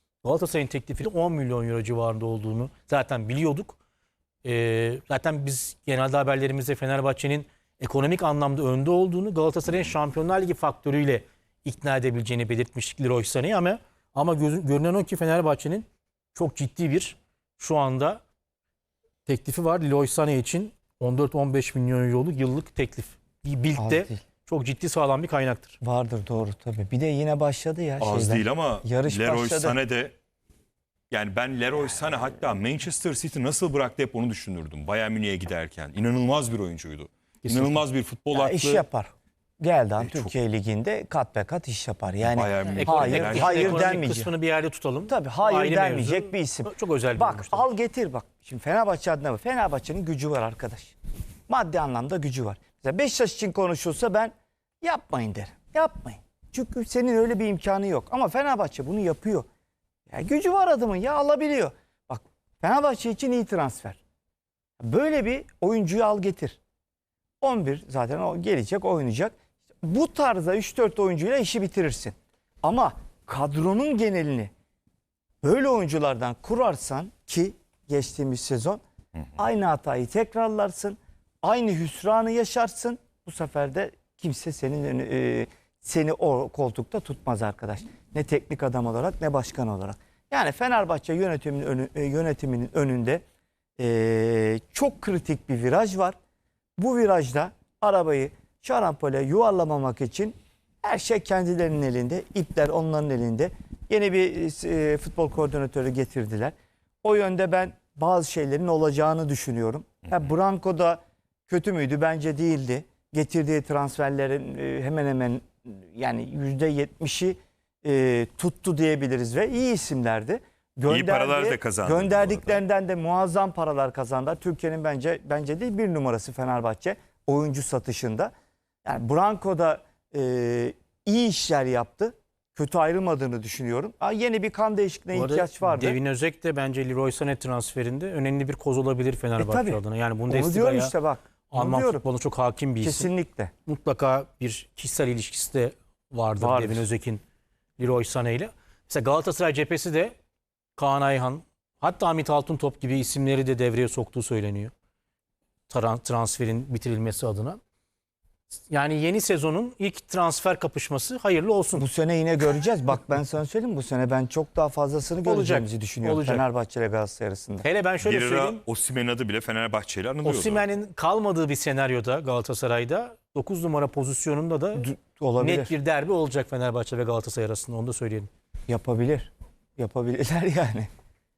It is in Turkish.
Galatasaray'ın teklifi de 10 milyon euro civarında olduğunu zaten biliyorduk. Ee, zaten biz genelde haberlerimizde Fenerbahçe'nin ekonomik anlamda önde olduğunu Galatasaray'ın Şampiyonlar Ligi faktörüyle ikna edebileceğini belirtmiştik Leroy Sané'yi ama ama görünen o ki Fenerbahçe'nin çok ciddi bir şu anda teklifi var Leroy Sané için 14-15 milyon euroluk yıllık teklif. Bir Bild'de Az değil. çok ciddi sağlam bir kaynaktır. Vardır doğru tabii. Bir de yine başladı ya Az şeyden. değil ama Yarış Leroy başladı. Sané de yani ben Leroy Sané hatta Manchester City nasıl bıraktı hep onu düşünürdüm. Bayern Münih'e giderken. İnanılmaz bir oyuncuydu. İnanılmaz bir futbol Ya aklı. iş yapar. Geldi E, çok- Türkiye Ligi'nde kat be kat iş yapar. Yani Münih. hayır, Ekonomik- hayır ekonomik denmeyecek. kısmını bir yerde tutalım. Tabii hayır ayrı denmeyecek mevzu. bir isim. Çok özel bir Bak tabii. al getir bak. Şimdi Fenerbahçe adına. Fenerbahçe'nin gücü var arkadaş. Maddi anlamda gücü var. Mesela Beşiktaş için konuşulsa ben yapmayın derim. Yapmayın. Çünkü senin öyle bir imkanı yok. Ama Fenerbahçe bunu yapıyor. Ya gücü var adamın ya alabiliyor. Bak Fenerbahçe için iyi transfer. Böyle bir oyuncuyu al getir. 11 zaten o gelecek oynayacak. Bu tarzda 3-4 oyuncuyla işi bitirirsin. Ama kadronun genelini böyle oyunculardan kurarsan ki geçtiğimiz sezon aynı hatayı tekrarlarsın. Aynı hüsranı yaşarsın. Bu sefer de kimse senin e, seni o koltukta tutmaz arkadaş. Ne teknik adam olarak ne başkan olarak. Yani Fenerbahçe yönetiminin, önü- e, yönetiminin önünde e, çok kritik bir viraj var. Bu virajda arabayı şarampole yuvarlamamak için her şey kendilerinin elinde. ipler onların elinde. Yeni bir e, futbol koordinatörü getirdiler. O yönde ben bazı şeylerin olacağını düşünüyorum. Ha, Branco da kötü müydü? Bence değildi. Getirdiği transferlerin e, hemen hemen yani yüzde yetmişi e, tuttu diyebiliriz ve iyi isimlerdi. İyi paralar da kazandı. Gönderdiklerinden de muazzam paralar kazandı. Türkiye'nin bence bence değil bir numarası Fenerbahçe oyuncu satışında. Yani Branco da e, iyi işler yaptı. Kötü ayrılmadığını düşünüyorum. Ha, yeni bir kan değişikliğine Bu arada ihtiyaç vardı. Devin Özek de bence Leroy Sané transferinde önemli bir koz olabilir Fenerbahçe E, adına. Yani Onu diyorum Bundesliga'ya işte bak. Onu Alman diyorum. futboluna çok hakim bir isim. Kesinlikle. Mutlaka bir kişisel ilişkisi de vardır, Vardır. Devin Özek'in Leroy Sané ile. Mesela Galatasaray cephesi de Kaan Ayhan, hatta Hamit Altıntop gibi isimleri de devreye soktuğu söyleniyor. Tran- transferin bitirilmesi adına. Yani yeni sezonun ilk transfer kapışması hayırlı olsun. Bu sene yine göreceğiz. Bak ben sana söyleyeyim bu sene ben çok daha fazlasını göreceğimizi düşünüyorum olacak. Fenerbahçe ile Galatasaray arasında. Hele ben şöyle Bir ara söyleyeyim. Osimhen adı bile Fenerbahçe ile anılıyordu. Osimhen'in kalmadığı bir senaryoda Galatasaray'da 9 numara pozisyonunda da Olabilir. net bir derbi olacak Fenerbahçe ve Galatasaray arasında onu da söyleyelim. Yapabilir. Yapabilirler yani.